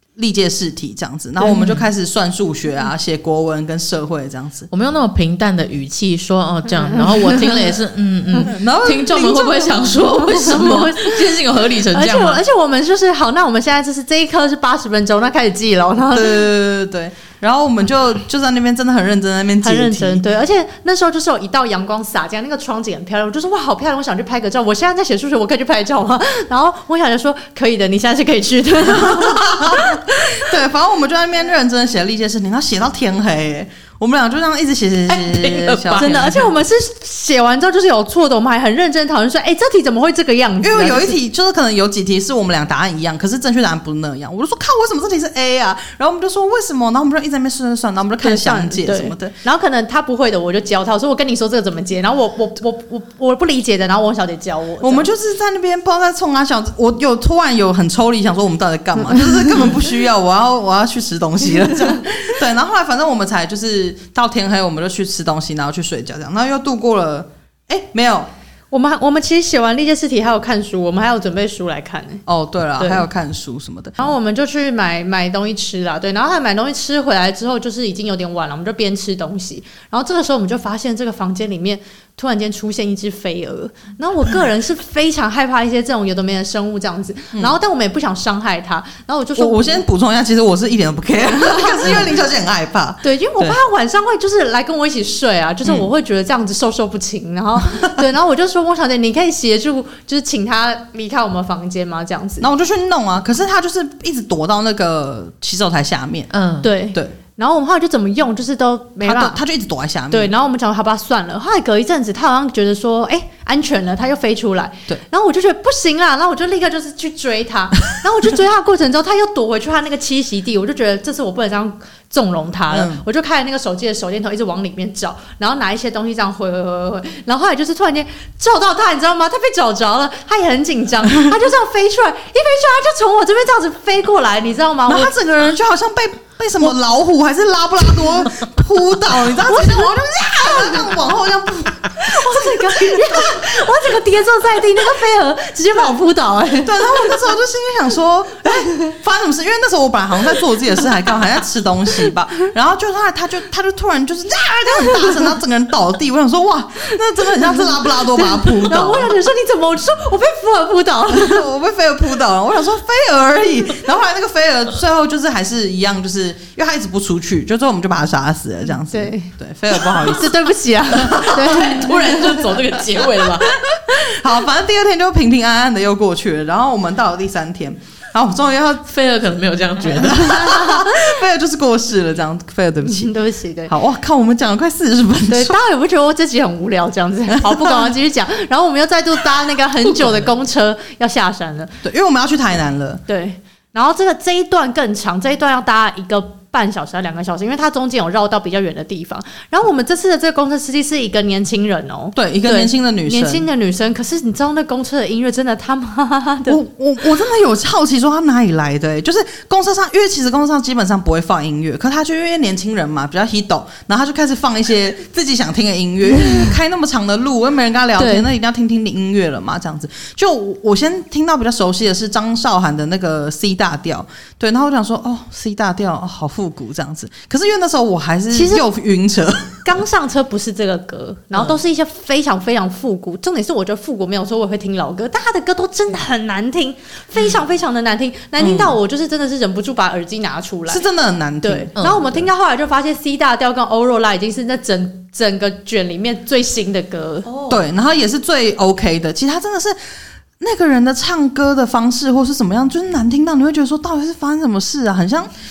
历届试题这样子，然后我们就开始算数学啊、写国文跟社会这样子，我们用那种平淡的语气说哦这样， 然后我听了也是嗯嗯，然后听众们会不会想 说为什么 这件事情有合理成而且这样我吗而？且我们就是好，那我们现在就是这一科是八十分钟，那开始记了，然后对对对对对，然后我们就就在那边真的很认真在那边解很题，认真，对，而且那时候就是有一道阳光洒进来，那个窗景很漂亮，我就说哇，好漂亮，我想去拍个照。我现在在写数学，我可以去拍 照吗？然后我想着说，可以的，你现在是可以去的。 对，反正我们就在那边认真地写了一件事情，他写到天黑、欸我们俩就这样一直写写写写拼了写写，吧真的，而且我们是写完之后就是有错的，我们还很认真讨论说，哎、这题怎么会这个样子啊？因为有就一是题就是可能有几题是我们俩答案一样，可是正确答案不是那样。我就说靠，为什么这题是 A 啊？然后我们就说为什么？然后我们就一直在那边算算算，然后我们就看详解什么的对。然后可能他不会的，我就教他，我说我跟你说这个怎么解，然后我我我我我不理解的，然后王小姐教我，我们就是在那边不知道在冲啊想，我有突然有很抽离，想说我们到底在干嘛？就是根本不需要，我要我要去吃东西了这样。 对，然后后来反正我们才就是到天黑，我们就去吃东西，然后去睡觉这样，然后又度过了。哎、没有，我们还我们其实写完历届试题还有看书，我们还有准备书来看、欸哦，对了，对还有看书什么的。然后我们就去买买东西吃啦，对，然后他买东西吃回来之后，就是已经有点晚了，我们就边吃东西，然后这个时候我们就发现这个房间里面突然间出现一只飞蛾，然后我个人是非常害怕一些这种有的没的生物这样子，然后但我们也不想伤害它，然后我就说嗯我我先补充一下，其实我是一点都 不 care，可是因为林小姐很害怕。对，因为我对怕他晚上会就是来跟我一起睡啊，就是我会觉得这样子授受不亲，然后对，然后我就说翁小姐，你可以协助，就是请他离开我们房间吗？这样子，然后我就去弄啊，可是她就是一直躲到那个洗手台下面，嗯，对对，然后我们后来就怎么用，就是都没她办都法她就一直躲在下面。对，然后我们想说好吧，算了。后来隔一阵子，他好像觉得说，哎、安全了，它又飞出来。对，然后我就觉得不行啦，然后我就立刻就是去追它， 然后我去追它的过程中，它又躲回去它那个栖息地，我就觉得这次我不能这样纵容它了，嗯我就开了那个手机的手电筒一直往里面照，然后拿一些东西这样挥挥挥挥挥，然后后来就是突然间照到它，你知道吗？它被找着了，它也很紧张，它就这样飞出来，一飞出来它就从我这边这样子飞过来，你知道吗？然后我他整个人就好像被被什么老虎还是拉布拉多扑倒，你知道？我就我就呀，这样往后这样扑，我整个，我整个跌坐在地，那个飞蛾直接把我扑倒、哎，对，然后我那时候就心里想说， 哎，发生什么事？因为那时候我本来好像在做我自己的事，还刚好还在吃东西吧。 然后就他，他就他就突然就是呀，这样很大声，然后整个人倒地。我想说，哇，那真的很像是拉布拉多把他扑 然倒后我。想你说你怎么？我说我被福尔扑倒了。我被飞蛾扑倒了，我想说飞蛾而已。 然后后来那个飞蛾最后就是还是一样，就是因为他一直不出去，就最后我们就把他杀死了，这样子。对对，飞蛾不好意思。 是对不起啊，对，突然就走这个结尾了吧？好，反正第二天就平平安安的又过去了。然后我们到了第三天，然后我们终于要菲儿可能没有这样觉得，菲尔就是过世了，这样菲尔对不起。对不起，对。好，哇靠，我们讲了快四十分对，钟大，家也不觉得我这集很无聊这样子？好，不管了，继续讲。然后我们又再度搭那个很久的公车要下山了，对，因为我们要去台南了。对。然后这个这一段更长，这一段要搭一个半小时还两个小时，因为它中间有绕到比较远的地方。然后我们这次的这个公车司机是一个年轻人哦，对，一个对年轻的女生。年轻的女生，可是你知道那公车的音乐真的他妈的我我我真的有好奇，说她哪里来的、欸？就是公车上，因为其实公车上基本上不会放音乐，可她就因为年轻人嘛，比较 h i t 然后她就开始放一些自己想听的音乐。 因为开那么长的路，又没人跟她聊对天，那一定要听听你音乐了嘛，这样子。就我我先听到比较熟悉的是张韶涵的那个 C 大调，对，然后我想说，哦，C 大调、哦、好复古这样子。可是因为那时候我还是其实又晕车，刚上车不是这个歌，然后都是一些非常非常复古。重点是我觉得复古没有说我也会听老歌，但他的歌都真的很难听，非常非常的难听，难听到我就是真的是 忍不住把耳机拿出来是。真的很难听。对，嗯然后我们听到后来就发现 C 大调跟欧若拉已经是那整整个卷里面最新的歌。对，然后也是最 OK 的。其实他真的是那个人的唱歌的方式或是怎么样，就是难听到你会觉得说到底是发生什么事啊？很像